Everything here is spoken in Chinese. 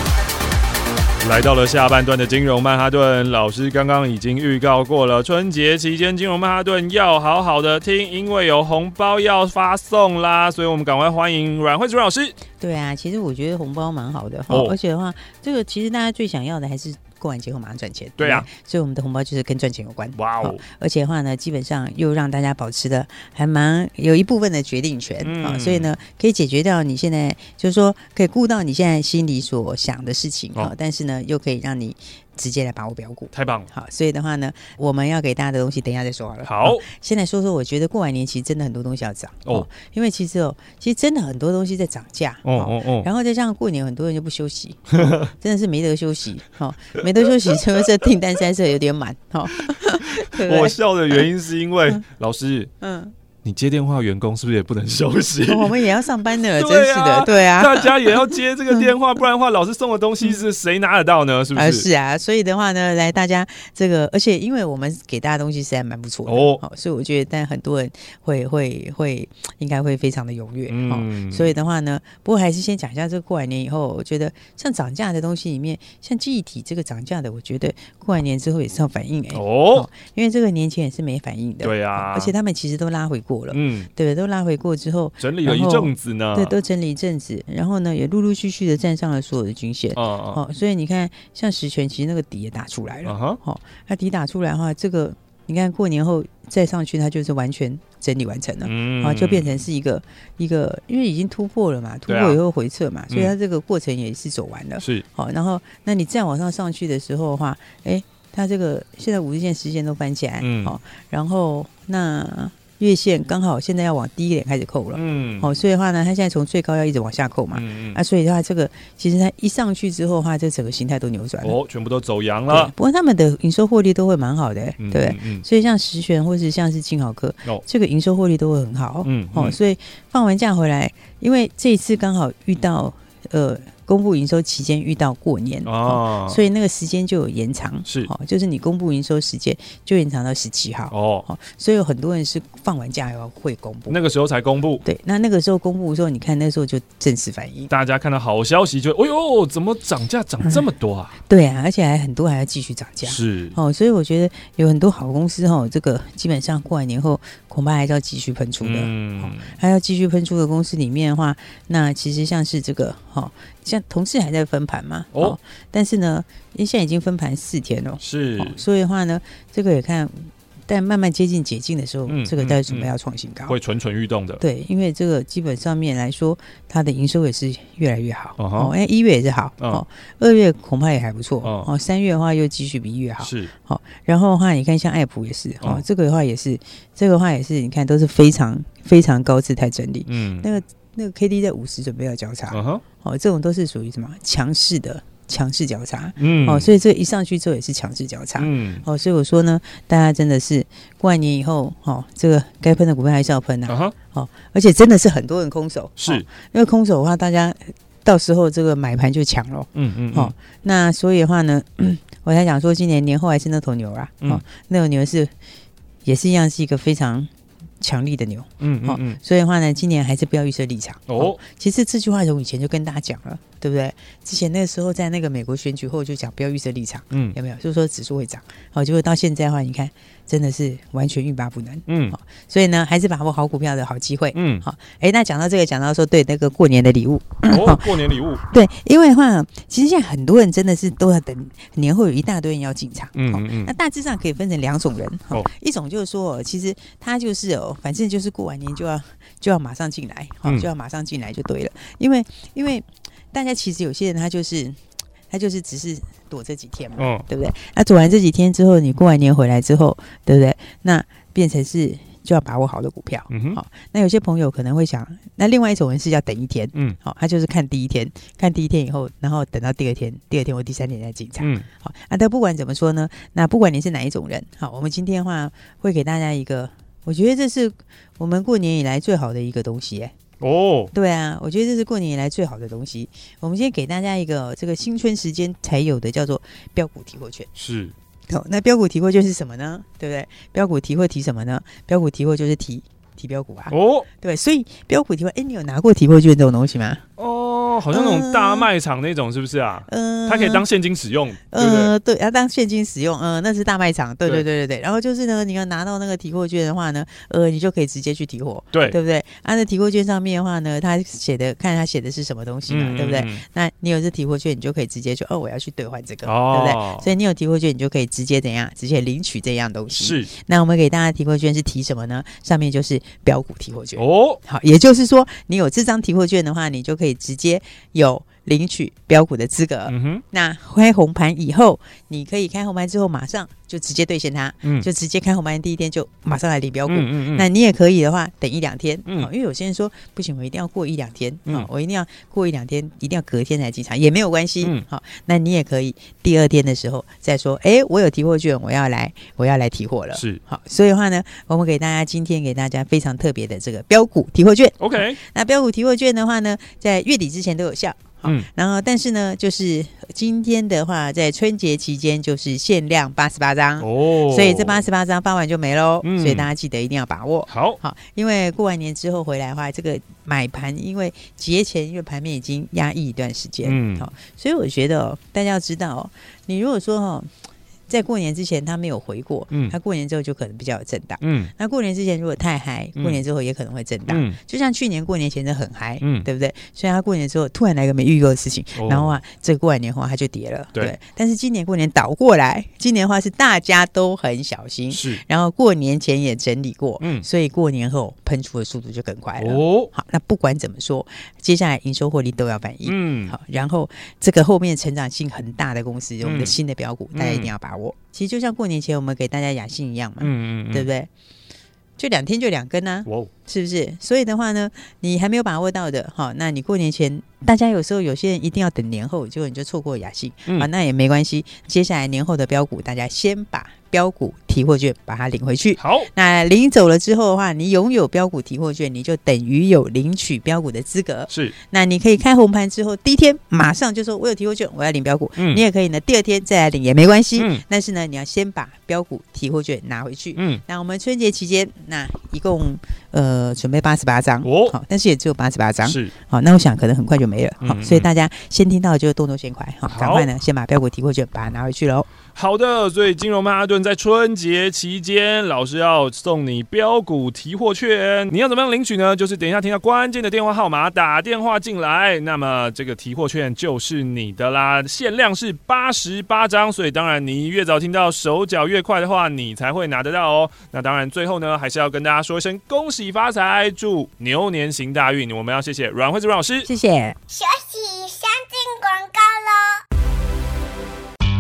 来到了下半段的金融曼哈顿，老师刚刚已经预告过了，春节期间金融曼哈顿要好好的听，因为有红包要发送啦，所以我们赶快欢迎阮慧主任老师。对啊，其实我觉得红包蛮好的哈，哦而且的话，这个其实大家最想要的还是过完节后马上赚钱。对啊不，所以我们的红包就是跟赚钱有关。哇哦！而且的话呢，基本上又让大家保持的还蛮有一部分的决定权啊、嗯所以呢，可以解决掉你现在就是说可以顾到你现在心里所想的事情啊、哦但是呢，又可以让你直接来把握标股。太棒了，好，所以的话呢，我们要给大家的东西，等一下再说好了。好，先来说说，我觉得过完年其实真的很多东西要涨哦哦因为其实哦，其实真的很多东西在涨价 啊哦哦哦然后再加上过年很多人就不休息，哦真的是没得休息，哦，没得休息， 所以这订单实在是有点满，哦，对不我对？笑的原因是因为老师，嗯，哦你接电话，员工是不是也不能休息？ 我们也要上班 的，真对是啊的，对啊，大家也要接这个电话，不然的话，老师送的东西是谁拿得到呢？是不啊，是？是啊，所以的话呢，来大家这个，而且因为我们给大家东西实在蛮不错的哦哦，好所以我觉得，但很多人会会会应该会非常的踊跃嗯哦。所以以的话呢，不过还是先讲一下这个过完年以后，我觉得像涨价的东西里面，像记忆体这个涨价的，我觉得过完年之后也是要反应哎、哦哦，因为这个年前也是没反应的，对啊而且他们其实都拉回过了，嗯，啊对不对？都拉回过之后，整理了一阵子呢，对，都整理一阵子，然后呢，也陆陆续续的站上了所有的均线，哦，哦，所以你看，像十全其实那个底也打出来啊了，哈，哦，那底打出来的话，这个你看过年后再上去，它就是完全整理完成了。嗯啊，就变成是一个一个，因为已经突破了嘛，突对啊破以后回撤嘛，所以嗯它这个过程也是走完了。是好、然后那你再往上上去的时候的话，哎、它这个现在五日线、十日线都翻起来，嗯好、然后那月线刚好现在要往低一点开始扣了，嗯好、所以的话呢，它现在从最高要一直往下扣嘛，嗯嗯啊，所以的话，这个其实它一上去之后的话，这整个形态都扭转了。哦，全部都走阳对了，不过他们的营收获利都会蛮好的、嗯对不对。，嗯所以像实权或是像是金豪科，哦这个营收获利都会很好。嗯哦，嗯所以放完假回来，因为这一次刚好遇到呃公布营收期间遇到过年哦啊，所以那个时间就有延长。是哦，就是你公布营收时间就延长到十七号。哦，哦，所以有很多人是放完假以后会公布。那个时候才公布。对，那那个时候公布的时候，你看那时候就正式反应。大家看到好消息就，哎呦，怎么涨价涨这么多啊？对啊，而且还很多还要继续涨 价。是，哦，所以我觉得有很多好公司哦，这个基本上过完年后恐怕还是要继续喷出的。嗯，还要继续喷出的公司里面的话，那其实像是这个，哦，像同事还在分盘嘛，哦但是呢，因为现在已经分盘四天了，是哦，所以的话呢，这个也看，但慢慢接近解禁的时候，嗯这个在嗯准备嗯要创新高，会蠢蠢欲动的。对，因为这个基本上面来说，它的营收也是越来越好，嗯哼哦，哎，一月也是好，嗯哦，二月恐怕也还不错，嗯哦，三月的话又继续比一月好，是，然后的话，你看像爱普也是哦嗯，这个的话也是，这个的话也是，你看都是非常非常高姿态整理，嗯，那个那个 K D 在五十准备要交叉，嗯哼，哦，这种都是属于什么强势的强势交叉，嗯，哦，所以这一上去之后也是强势交叉。嗯，哦，所以我说呢，大家真的是过完年以后，哦，这个该喷的股票还是要喷呐、啊哈，而且真的是很多人空手，是哦，因为空手的话，大家到时候这个买盘就强了。嗯嗯，哦，那所以的话呢， 我才讲说今年年后还是那头牛啦，嗯哦，那头牛是也是一样是一个非常强力的牛，嗯嗯哦嗯，所以的话呢，今年还是不要预设立场。哦，其实这句话从以前就跟大家讲了，对不对？之前那个时候在那个美国选举后就讲不要预设立场，嗯有没有？就是说指数会涨，哦，结果到现在的话，你看真的是完全欲罢不能。嗯所以呢，还是把握好股票的好机会。嗯，哎，那讲到这个，讲到说对那个过年的礼物，哦，过年礼物，对，因为的话，其实现在很多人真的是都要等年后有一大堆人要进场，嗯哦嗯那大致上可以分成两种人，哦哦一种就是说，其实他就是哦，反正就是过完年就要就要马上进来，哦嗯就要马上进来就对了，因为因为大家其实有些人他就是他就是只是躲这几天嘛，嗯，对不对？那躲完这几天之后，你过完年回来之后，对不对？那变成是就要把握好的股票，嗯哼，那有些朋友可能会想，那另外一种人是要等一天，嗯好、他就是看第一天，看第一天以后，然后等到第二天，第二天或第三天再进场。嗯好、啊，但不管怎么说呢，那不管你是哪一种人，好，我们今天的话会给大家一个，我觉得这是我们过年以来最好的一个东西、哎，哦，对啊，我觉得这是过年以来最好的东西。我们先给大家一个哦这个新春时间才有的叫做标股提货券。是，好，那标股提货券是什么呢？对不对？标股提货提什么呢？标股提货就是提提标股啊。哦对，所以标股提货，哎，你有拿过提货券这种东西吗？哦，好像那种大卖场那种是不是啊？嗯、它可以当现金使用，对不对？呃，对，要当现金使用，嗯、那是大卖场，对对对对对对。然后就是呢，你要拿到那个提货券的话呢，呃，你就可以直接去提货，对，对不对？按、啊、那提货券上面的话呢，它写的看它写的是什么东西嗯嘛，嗯对不对？？那你有这提货券，你就可以直接说，哦，我要去兑换这个，对不对？哦，所以你有提货券，你就可以直接怎样，直接领取这样东西。是那我们给大家提货券是提什么呢？上面就是标股提货券。哦，好，也就是说，你有这张提货券的话，你就可以直接有领取标股的资格。嗯哼，那开红盘以后，你可以开红盘之后马上就直接兑现它，嗯就直接开红盘第一天就马上来领标股。嗯那你也可以的话，等一两天，嗯哦因为有些人说不行，我一定要过一两天，嗯哦我一定要过一两天，一定要隔天才进场也没有关系，嗯好、那你也可以第二天的时候再说，哎，我有提货券，我要来，我要来提货了，是好，所以的话呢，我们给大家今天给大家非常特别的这个标股提货券， OK，那标股提货券的话呢，在月底之前都有效。好嗯然后但是呢，就是今天的话，在春节期间就是限量八十八张，哦，所以这八十八张发完就没喽，嗯所以大家记得一定要把握。好，好，因为过完年之后回来的话，这个买盘因为节前因为盘面已经压抑一段时间，嗯好，所以我觉得、哦、大家要知道、哦，你如果说哦，在过年之前它没有回过，嗯它过年之后就可能比较有震荡。嗯那过年之前如果太嗨，嗯过年之后也可能会震荡。嗯，就像去年过年前的很嗨，嗯对不对？所以他过年之后突然来个没预购的事情，哦然后啊，这个过完年后它就跌了，对但是今年过年倒过来，今年的话是大家都很小心，是然后过年前也整理过，嗯所以过年后喷出的速度就更快了。哦，好，那不管怎么说，接下来营收获利都要反应。嗯，好，然后这个后面成长性很大的公司，我们的嗯新的标股，大家一定嗯要把握。其实就像过年前我们给大家雅信一样嘛，嗯嗯嗯，对不对？就两天就两根啊呢、哇哦，是不是？所以的话呢，你还没有把握到的，哈，那你过年前，大家有时候有些人一定要等年后，结果你就错过雅信、嗯啊，那也没关系。接下来年后的标股，大家先把标股提货券把它领回去。好，那领走了之后的话，你拥有标股提货券，你就等于有领取标股的资格。是，那你可以开红盘之后，第一天马上就说我有提货券，我要领标股。嗯你也可以呢，第二天再来领也没关系。嗯但是呢，你要先把标股提货券拿回去。嗯，那我们春节期间，那一共呃准备八十八张，哦好、但是也只有八十八张，是好、那我想可能很快就没了，好、嗯嗯所以大家先听到就动作先快，好、好赶快呢先把标股提货券把它拿回去喽。好的，所以金融曼哈顿在春节期间，老师要送你标股提货券，你要怎么样领取呢？就是等一下听到关键的电话号码，打电话进来，那么这个提货券就是你的啦，限量是八十八张，所以当然你越早听到，手脚越快的话，你才会拿得到哦。那当然最后呢，还是要跟大家说一声恭喜发财，祝牛年行大运。我们要谢谢阮慧芝阮老师。谢谢。休息一下，进广告喽。